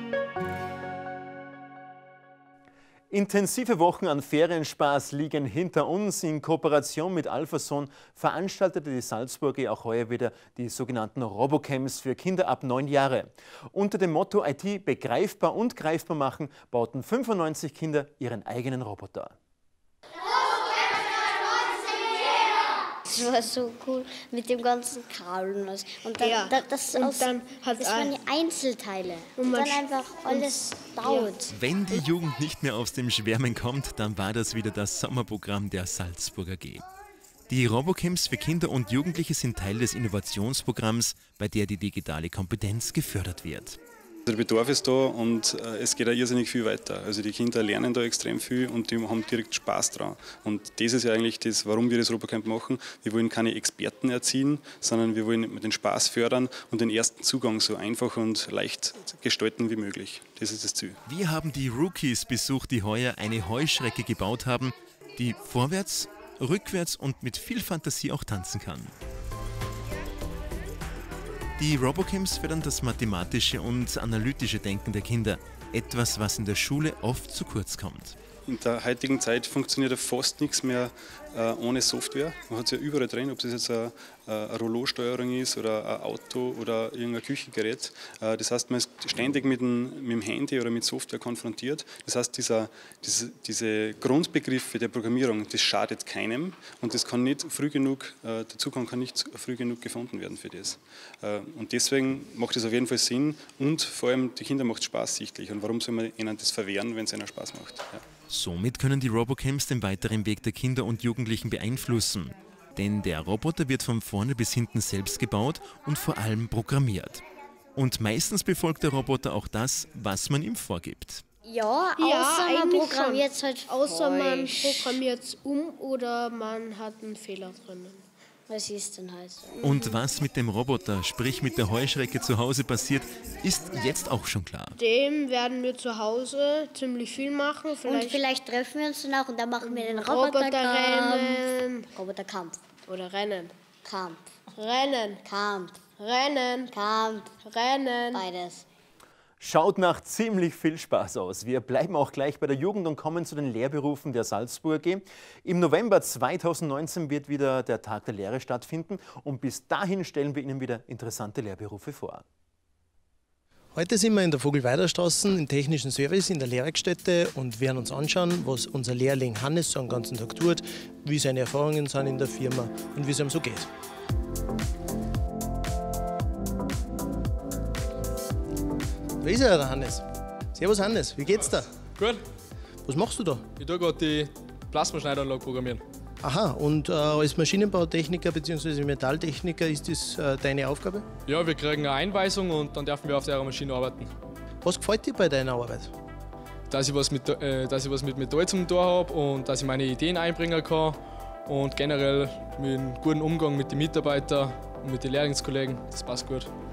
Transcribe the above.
Intensive Wochen an Ferienspaß liegen hinter uns. In Kooperation mit Alphason veranstaltete die Salzburger auch heuer wieder die sogenannten Robocamps für Kinder ab neun Jahre. Unter dem Motto IT begreifbar und greifbar machen bauten 95 Kinder ihren eigenen Roboter. Das war so cool mit dem ganzen Kabel und alles. Und dann, ja. da, das, und aus, dann hat das waren die Einzelteile. Und, und dann einfach alles dauert. Ja. Wenn die Jugend nicht mehr aus dem Schwärmen kommt, dann war das wieder das Sommerprogramm der Salzburger G. Die Robocamps für Kinder und Jugendliche sind Teil des Innovationsprogramms, bei der die digitale Kompetenz gefördert wird. Der Bedarf ist da und äh, es geht auch irrsinnig viel weiter. Also die Kinder lernen da extrem viel und die haben direkt Spaß dran. Und das ist ja eigentlich das, warum wir das Robocamp machen. Wir wollen keine Experten erziehen, sondern wir wollen den Spaß fördern und den ersten Zugang so einfach und leicht gestalten wie möglich. Das ist das Ziel. Wir haben die Rookies besucht, die heuer eine Heuschrecke gebaut haben, die vorwärts, rückwärts und mit viel Fantasie auch tanzen kann. Die Robocamps fördern das mathematische und analytische Denken der Kinder, etwas, was in der Schule oft zu kurz kommt. In der heutigen Zeit funktioniert ja fast nichts mehr äh, ohne Software. Man hat es ja überall drin, ob das jetzt eine, eine Rollo-Steuerung ist oder ein Auto oder irgendein Küchengerät. Äh, das heißt, man ist ständig mit dem, mit dem, Handy oder mit Software konfrontiert. Das heißt, dieser, diese, diese, Grundbegriffe der Programmierung, das schadet keinem und das kann nicht früh genug, äh, der Zugang kann nicht früh genug gefunden werden für das. Und deswegen macht es auf jeden Fall Sinn und vor allem die Kinder macht es Spaß sichtlich. Und warum soll man ihnen das verwehren, wenn es ihnen Spaß macht? Ja. Somit können die Robocamps den weiteren Weg der Kinder und Jugendlichen beeinflussen. Denn der Roboter wird von vorne bis hinten selbst gebaut und vor allem programmiert. Und meistens befolgt der Roboter auch das, was man ihm vorgibt. Ja, außer ja, man programmiert es halt Außer man programmiert es um oder man hat einen Fehler drinnen. Was ist denn halt Und was mit dem Roboter, sprich mit der Heuschrecke zu Hause passiert, ist jetzt auch schon klar. Dem werden wir zu Hause ziemlich viel machen. Vielleicht und vielleicht treffen wir uns dann auch und dann machen wir den Roboterkampf. Roboterrennen. Roboterkampf. Oder Rennen. Kampf. Rennen. Kampf. Rennen. Kampf. Rennen. Beides. Schaut nach ziemlich viel Spaß aus. Wir bleiben auch gleich bei der Jugend und kommen zu den Lehrberufen der Salzburger. Im November 2019 wird wieder der Tag der Lehre stattfinden und bis dahin stellen wir Ihnen wieder interessante Lehrberufe vor. Heute sind wir in der Vogelweiderstraße im technischen Service in der Lehrwerkstätte und werden uns anschauen, was unser Lehrling Hannes so einen ganzen Tag tut, wie seine Erfahrungen sind in der Firma und wie es ihm so geht. Wie ist er, der Hannes? Servus Hannes, wie geht's da? Gut. Was machst du da? Ich tue gerade die Plasmaschneidanlage programmieren. Aha, und äh, als Maschinenbautechniker bzw. Metalltechniker ist das äh, deine Aufgabe? Ja, wir kriegen eine Einweisung und dann dürfen wir auf der Maschine arbeiten. Was gefällt dir bei deiner Arbeit? Dass ich was mit, äh, dass ich was mit Metall zum tun habe und dass ich meine Ideen einbringen kann und generell mit einem guten Umgang mit den Mitarbeitern und mit den Lehrlingskollegen, das passt gut.